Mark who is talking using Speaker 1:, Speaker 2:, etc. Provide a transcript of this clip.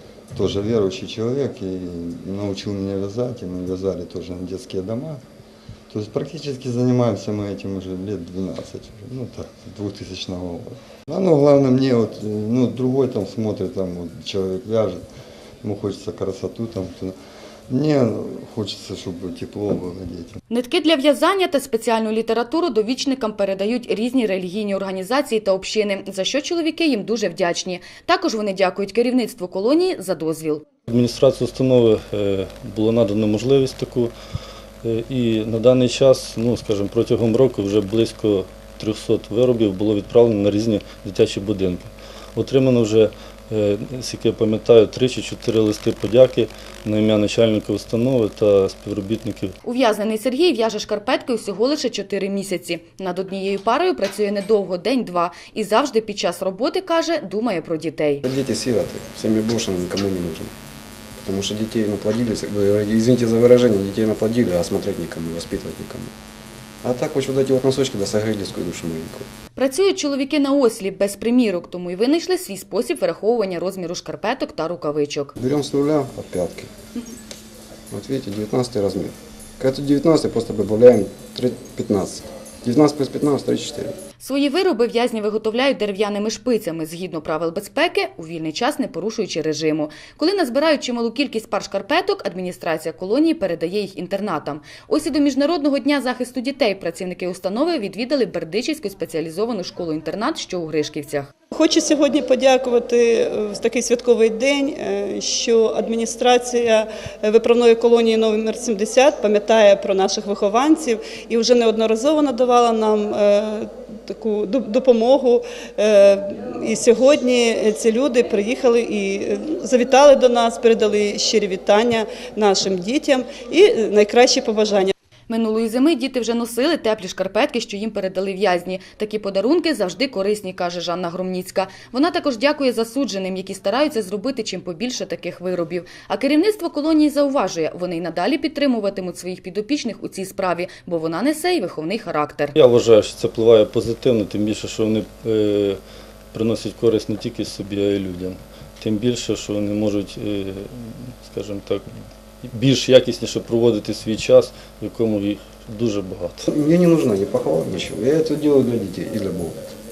Speaker 1: тоже верующий человек, и научил меня вязать, и мы вязали тоже на детские дома. То есть практически занимаемся мы этим уже лет 12, ну так, 2000 года. А ну, главное мне вот, э, ну, другой там смотрит, там вот человек вяжет, ему хочется красоту там. Туда. Мені хочеться, щоб тепло було дітям.
Speaker 2: Нитки для в'язання та спеціальну літературу довічникам передають різні релігійні організації та общини, за що чоловіки їм дуже вдячні. Також вони дякують керівництву колонії за дозвіл.
Speaker 3: Адміністрації установи е, було надано можливість таку Е, і на даний час, ну скажімо, протягом року вже близько 300 виробів було відправлено на різні дитячі будинки. Отримано вже, е, як я пам'ятаю, три чи чотири листи подяки на ім'я начальника установи та співробітників.
Speaker 2: Ув'язнений Сергій в'яже шкарпеткою всього лише чотири місяці. Над однією парою працює недовго, день-два, і завжди під час роботи каже, думає про дітей.
Speaker 4: Діти сіроти, всім бошам нікому не потрібні потому что детей наплодили, э, извините за выражение, детей наплодили, а смотреть никому, воспитывать никому. А так ось вот эти вот носочки да согрели душу маленьку.
Speaker 2: Працюють чоловіки на осліп без примірок, тому й винайшли свій спосіб враховування розміру шкарпеток та рукавичок.
Speaker 4: Беремо з нуля від п'ятки. От бачите, 19 розмір. К 19 просто додаємо 15. 19 плюс 15 – 34.
Speaker 2: Свої вироби в'язні виготовляють дерев'яними шпицями згідно правил безпеки, у вільний час не порушуючи режиму. Коли назбирають чималу кількість пар шкарпеток, адміністрація колонії передає їх інтернатам. Ось і до Міжнародного дня захисту дітей працівники установи відвідали Бердичівську спеціалізовану школу-інтернат, що у Гришківцях.
Speaker 5: Хочу сьогодні подякувати е, в такий святковий день, е, що адміністрація е, виправної колонії номер 70 пам'ятає про наших вихованців і вже неодноразово надавала нам таку допомогу. І сьогодні ці люди приїхали і завітали до нас, передали щирі вітання нашим дітям і найкращі побажання.
Speaker 2: Минулої зими діти вже носили теплі шкарпетки, що їм передали в'язні. Такі подарунки завжди корисні, каже Жанна Громніцька. Вона також дякує засудженим, які стараються зробити чим побільше таких виробів. А керівництво колонії зауважує, вони й надалі підтримуватимуть своїх підопічних у цій справі, бо вона несе й виховний характер.
Speaker 3: Я вважаю, що це впливає позитивно, тим більше, що вони е, приносять користь не тільки собі, а й людям. Тим більше, що вони можуть, е, скажімо так, більш якісніше проводити свій час, в якому їх дуже багато.
Speaker 4: Мені не нужна ні похвала, нічого. Я це роблю для дітей і для Бога.